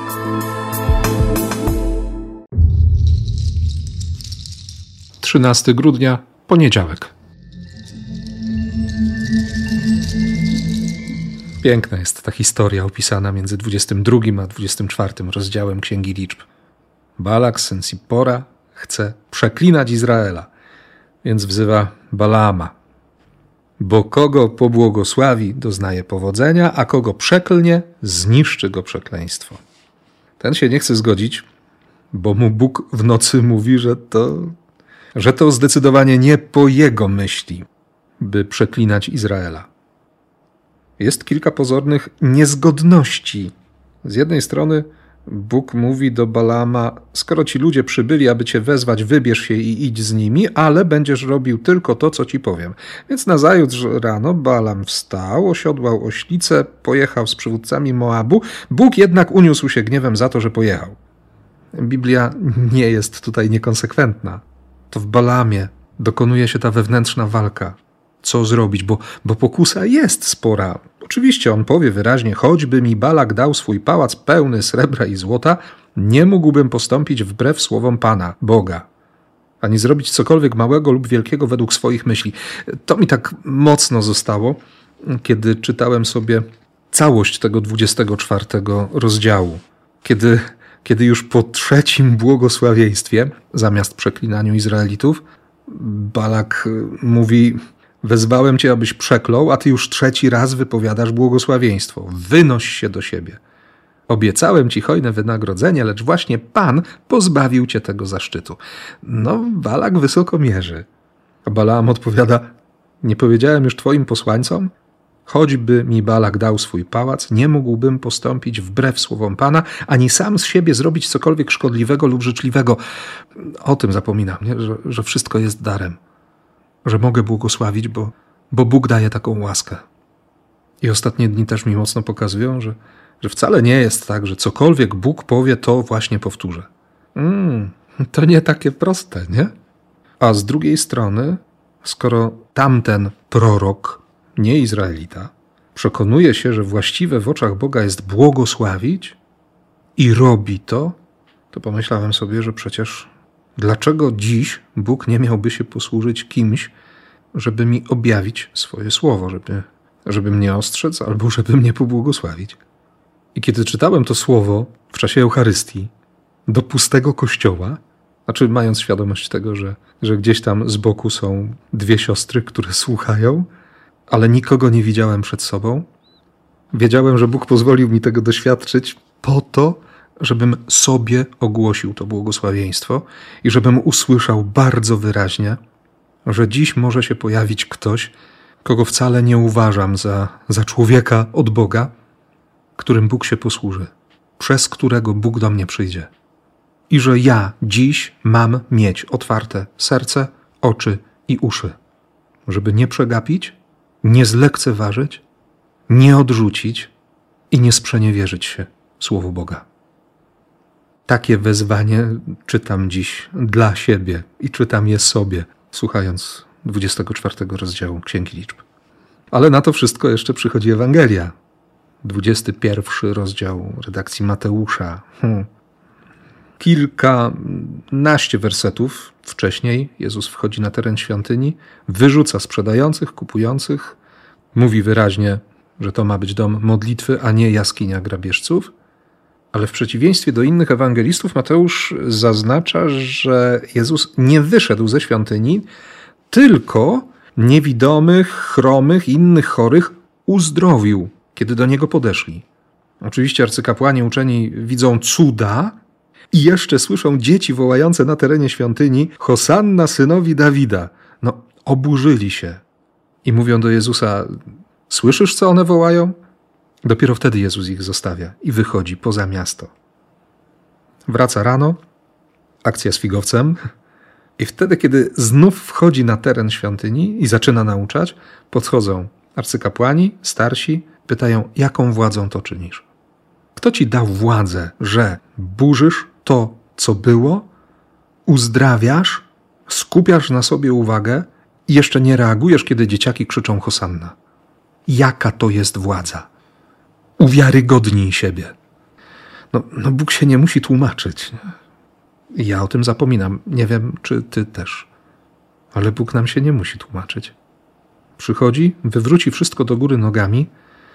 13 grudnia, poniedziałek. Piękna jest ta historia opisana między 22 a 24 rozdziałem Księgi Liczb. Balak, syn Sipora, chce przeklinać Izraela, więc wzywa Balama. Bo kogo pobłogosławi, doznaje powodzenia, a kogo przeklnie, zniszczy go przekleństwo. Ten się nie chce zgodzić, bo mu Bóg w nocy mówi, że to że to zdecydowanie nie po jego myśli, by przeklinać Izraela. Jest kilka pozornych niezgodności. Z jednej strony Bóg mówi do Balama: Skoro ci ludzie przybyli, aby cię wezwać, wybierz się i idź z nimi, ale będziesz robił tylko to, co ci powiem. Więc nazajutrz rano Balam wstał, osiodłał oślicę, pojechał z przywódcami Moabu. Bóg jednak uniósł się gniewem za to, że pojechał. Biblia nie jest tutaj niekonsekwentna to w Balamie dokonuje się ta wewnętrzna walka. Co zrobić, bo, bo pokusa jest spora. Oczywiście on powie wyraźnie, choćby mi Balak dał swój pałac pełny srebra i złota, nie mógłbym postąpić wbrew słowom Pana, Boga, ani zrobić cokolwiek małego lub wielkiego według swoich myśli. To mi tak mocno zostało, kiedy czytałem sobie całość tego 24 rozdziału, kiedy kiedy już po trzecim błogosławieństwie, zamiast przeklinaniu Izraelitów, Balak mówi: Wezwałem cię, abyś przeklął, a ty już trzeci raz wypowiadasz błogosławieństwo. Wynoś się do siebie. Obiecałem ci hojne wynagrodzenie, lecz właśnie Pan pozbawił cię tego zaszczytu. No, Balak wysoko mierzy. A Balaam odpowiada: Nie powiedziałem już twoim posłańcom? Choćby mi Balak dał swój pałac, nie mógłbym postąpić wbrew słowom Pana, ani sam z siebie zrobić cokolwiek szkodliwego lub życzliwego. O tym zapominam, nie? Że, że wszystko jest darem, że mogę błogosławić, bo, bo Bóg daje taką łaskę. I ostatnie dni też mi mocno pokazują, że, że wcale nie jest tak, że cokolwiek Bóg powie, to właśnie powtórzę. Mm, to nie takie proste, nie? A z drugiej strony, skoro tamten prorok nie Izraelita, przekonuje się, że właściwe w oczach Boga jest błogosławić i robi to, to pomyślałem sobie, że przecież dlaczego dziś Bóg nie miałby się posłużyć kimś, żeby mi objawić swoje słowo, żeby, żeby mnie ostrzec albo żeby mnie pobłogosławić. I kiedy czytałem to słowo w czasie Eucharystii do pustego kościoła, znaczy mając świadomość tego, że, że gdzieś tam z boku są dwie siostry, które słuchają, ale nikogo nie widziałem przed sobą. Wiedziałem, że Bóg pozwolił mi tego doświadczyć po to, żebym sobie ogłosił to błogosławieństwo i żebym usłyszał bardzo wyraźnie, że dziś może się pojawić ktoś, kogo wcale nie uważam za, za człowieka od Boga, którym Bóg się posłuży, przez którego Bóg do mnie przyjdzie. I że ja dziś mam mieć otwarte serce, oczy i uszy, żeby nie przegapić nie zlekceważyć, nie odrzucić i nie sprzeniewierzyć się Słowu Boga. Takie wezwanie czytam dziś dla siebie i czytam je sobie, słuchając 24 rozdziału Księgi Liczb. Ale na to wszystko jeszcze przychodzi Ewangelia. 21 rozdział redakcji Mateusza. Hmm. Kilkanaście wersetów wcześniej Jezus wchodzi na teren świątyni, wyrzuca sprzedających, kupujących, mówi wyraźnie, że to ma być dom modlitwy, a nie jaskinia grabieżców. Ale w przeciwieństwie do innych ewangelistów, Mateusz zaznacza, że Jezus nie wyszedł ze świątyni, tylko niewidomych, chromych innych chorych uzdrowił, kiedy do niego podeszli. Oczywiście arcykapłani uczeni widzą cuda, i jeszcze słyszą dzieci wołające na terenie świątyni: Hosanna synowi Dawida. No, oburzyli się i mówią do Jezusa: Słyszysz, co one wołają? Dopiero wtedy Jezus ich zostawia i wychodzi poza miasto. Wraca rano, akcja z figowcem, i wtedy, kiedy znów wchodzi na teren świątyni i zaczyna nauczać, podchodzą arcykapłani, starsi, pytają: Jaką władzą to czynisz? Kto ci dał władzę, że burzysz to, co było, uzdrawiasz, skupiasz na sobie uwagę I jeszcze nie reagujesz, kiedy dzieciaki krzyczą Hosanna. Jaka to jest władza? Uwiarygodnij siebie. No, no Bóg się nie musi tłumaczyć. Ja o tym zapominam. Nie wiem, czy ty też. Ale Bóg nam się nie musi tłumaczyć. Przychodzi, wywróci wszystko do góry nogami,